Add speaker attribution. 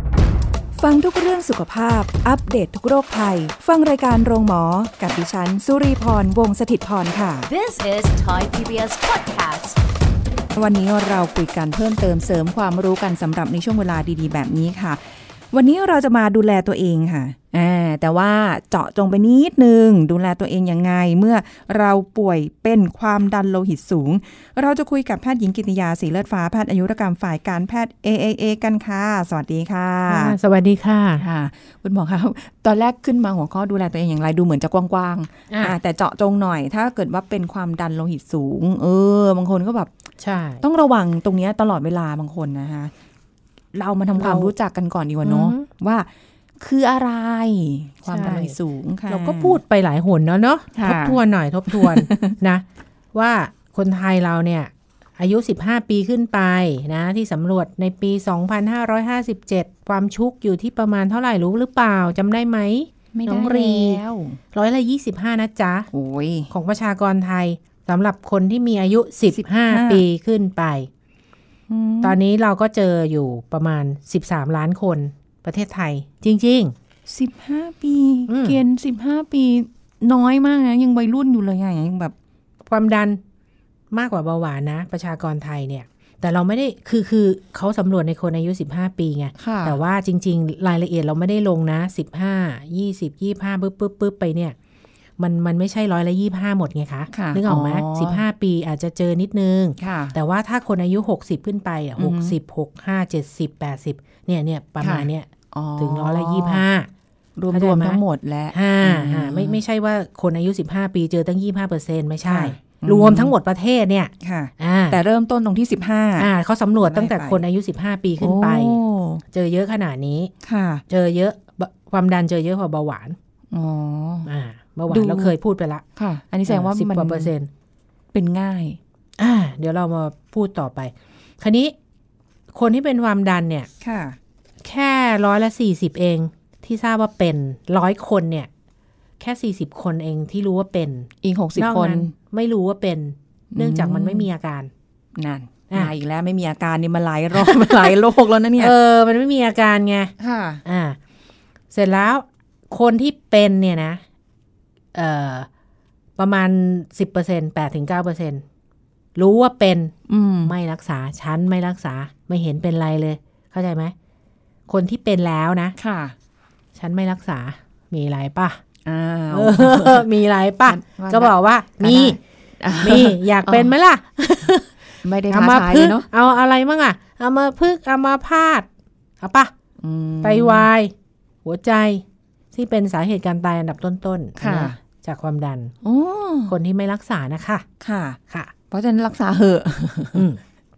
Speaker 1: ฟังทุกเรื่องสุขภาพ อัปเดตททุกโรคภัย ฟังรายการโรงหมอ กับดิฉัน สุรีพร วงศิตพรค่ะ
Speaker 2: This is Thai PBS podcast.
Speaker 1: วันนี้เราคุยกันเพิ่มเติมเสริมความรู้กันสำหรับในช่วงเวลาดีๆ แบบนี้ค่ะ วันนี้เราจะมาดูแลตัวเองค่ะอ่าแต่ว่าเจาะจงไปนิดนึง ดูแลตัวเองยังไง เมื่อเราป่วยเป็นความดันโลหิตสูง เราจะคุยกับแพทย์หญิงกิติยาสีเลือดฟ้าแพทย์อายุรกรรมฝ่ายการแพทย์ AAA กันค่ะ สวัสดีค่ะ
Speaker 3: ค่ะสวัสดีค่ะ
Speaker 1: ค่ะคุณหมอคะตอนแรกขึ้นมาหัวข้อดูแลตัวเองอย่างไรดูเหมือนจะกว้างๆ
Speaker 3: อ่ะ
Speaker 1: อ่ะแต่เจาะจงหน่อย ถ้าเกิดว่าเป็นความดันโลหิตสูง เออ บางคนก็แบบ
Speaker 3: ใช่
Speaker 1: ต้องระวังตรงเนี้ยตลอดเวลาบางคนนะคะเรามาทำความรู้จักกันก่อนดีกว่าเนาะ
Speaker 3: อืม
Speaker 1: ว่า คืออะไร ความดันโลหิตสูงค่ะ
Speaker 3: เราก็พูดไปหลายหนแล้วเนาะ
Speaker 1: ค่ะ
Speaker 3: ทบทวนหน่อยทบทวน นะ ว่าคนไทยเราเนี่ย อายุ 15 ปีขึ้นไปนะ ที่สำรวจในปี 2557 ความชุกอยู่ที่ประมาณเท่าไหร่รู้หรือเปล่าจำได้ไหม
Speaker 1: ไม่
Speaker 3: น้
Speaker 1: ได้
Speaker 3: องรี
Speaker 1: แล้ว
Speaker 3: ร้อยละ 25 นะจ๊ะ
Speaker 1: โอ้ย
Speaker 3: ของประชากรไทยสำหรับคนที่มีอายุ
Speaker 1: 15
Speaker 3: 15 ปีขึ้นไป
Speaker 1: อืม
Speaker 3: ตอนนี้เราก็เจออยู่ประมาณ 13 ล้านคนประเทศไทย จริง
Speaker 1: สิบห้าปี
Speaker 3: อืม
Speaker 1: เกณฑ์สิบห้าปี น้อยมากนะยังวัยรุ่นอยู่เลยอะยังแบบ
Speaker 3: ๆ ความดันมากกว่าเบาหวานนะ ประชากรไทยเนี่ย แต่เราไม่ได้คือคือเขาสำรวจในคนอายุ 15 ปีไง
Speaker 1: ค่ะ
Speaker 3: แต่ว่าจริง ๆ รายละเอียดเราไม่ได้ลงนะ 15 20 25ปึ๊บปึ๊บปึ๊บไปเนี่ย มันมันไม่ใช่ร้อยละยี่ห้าหมดไงคะ
Speaker 1: ค่ะ
Speaker 3: นึกออกไหม
Speaker 1: อ๋อ
Speaker 3: สิบห้าปีอาจจะเจอนิดนึง
Speaker 1: ค่ะ
Speaker 3: แต่ว่าถ้าคนอายุ 60 ขึ้นไปอ่ะ
Speaker 1: อื
Speaker 3: ห
Speaker 1: อก ฮึ
Speaker 3: สิบหกห้าเจ็ดสิบแปดสิบเนี่ยเนี่ยประมาณ
Speaker 1: ค่ะ
Speaker 3: เนี้ย
Speaker 1: อ๋อ
Speaker 3: ถึงร้อยละยี่ห้า
Speaker 1: รวม
Speaker 3: เข้าร ใจ
Speaker 1: วม
Speaker 3: ไหม
Speaker 1: ทั้งหมดแล้ว
Speaker 3: ห้า
Speaker 1: อืม
Speaker 3: ไม่ไม่ใช่ว่าคนอายุ 15 ปีเจอตั้ง 25เปอร์เซ็นต์ไม่ใช่
Speaker 1: ค่ะอืม
Speaker 3: รวมทั้งหมดประเทศเนี่ย
Speaker 1: ค่ะ
Speaker 3: อ่า
Speaker 1: แต่เริ่มต้นตรงที่สิบห้า
Speaker 3: อ่าเขาสำรวจตั้งแต่
Speaker 1: ไล่ไป
Speaker 3: คนอายุ 15 ปีขึ้นไป เจอเยอะขนาดนี้
Speaker 1: ค่ะ
Speaker 3: เจอเยอะบะความดันเจอเยอะกว่าเบาหวาน
Speaker 1: อ๋อ
Speaker 3: อ่าเบาหวา
Speaker 1: ดู
Speaker 3: นเราเคยพูดไปละ
Speaker 1: ค่ะ อันนี้แสดงว่า
Speaker 3: สิบ
Speaker 1: มัน
Speaker 3: กว่าเปอร์เซ็นต์
Speaker 1: เป็นง่าย
Speaker 3: อ่าเดี๋ยวเรามาพูดต่อไป คราวนี้คนที่เป็นความดันเนี่ย
Speaker 1: ค่ะ
Speaker 3: แค่ร้อยละสี่สิบเองที่ทราบว่าเป็นร้อยคนเนี่ย แค่สี่สิบคนเองที่รู้ว่าเป็น
Speaker 1: อีกหกสิบ
Speaker 3: นอก
Speaker 1: คน
Speaker 3: ไม่รู้ว่าเป็น
Speaker 1: ม
Speaker 3: เนื่องจากมันไม่มีอาการ
Speaker 1: นั่น
Speaker 3: อ่ะ
Speaker 1: มาอีกแล้วไม่มีอาการนี่มาหลายรอบ หลายโรค แล้วนะเนี่ย
Speaker 3: เออ มันไม่มีอาการไง
Speaker 1: ค่ะ
Speaker 3: อ่า เสร็จแล้วคนที่เป็นเนี่ยนะ เอ่อ ประมาณสิบเปอร์เซ็นแปดถึงเก้าเปอร์เซ็นรู้ว่าเป็น
Speaker 1: อืม
Speaker 3: ไม่รักษาฉันไม่รักษา ไม่เห็นเป็นไรเลย เข้าใจไหมคนที่เป็นแล้วนะ
Speaker 1: ค่ะ
Speaker 3: ฉันไม่รักษา มีไรป่ะ
Speaker 1: อ้าว
Speaker 3: เออ มีไรป่ะ
Speaker 1: ว่า
Speaker 3: ก็บอกว่า
Speaker 1: ก็ได้
Speaker 3: มีมีอยากเป็นไหมล่ะ
Speaker 1: ไม่ได้
Speaker 3: เอา
Speaker 1: ท้า
Speaker 3: มา
Speaker 1: ทาย
Speaker 3: พึ
Speaker 1: เล
Speaker 3: ก
Speaker 1: ยเนาะ
Speaker 3: เอาอะไรบ้างอะเอามาพึกเอามาพาดเอาปะ
Speaker 1: อืม
Speaker 3: ไตวาย หัวใจที่เป็นสาเหตุการตายอันดับต้นๆ
Speaker 1: ค่ะ
Speaker 3: นจากความดัน
Speaker 1: โอ้
Speaker 3: คนที่ไม่รักษานะคะ
Speaker 1: ค่ะ
Speaker 3: ค่ะ
Speaker 1: เพราะฉะนั้นรักษาเหอะ
Speaker 3: อืม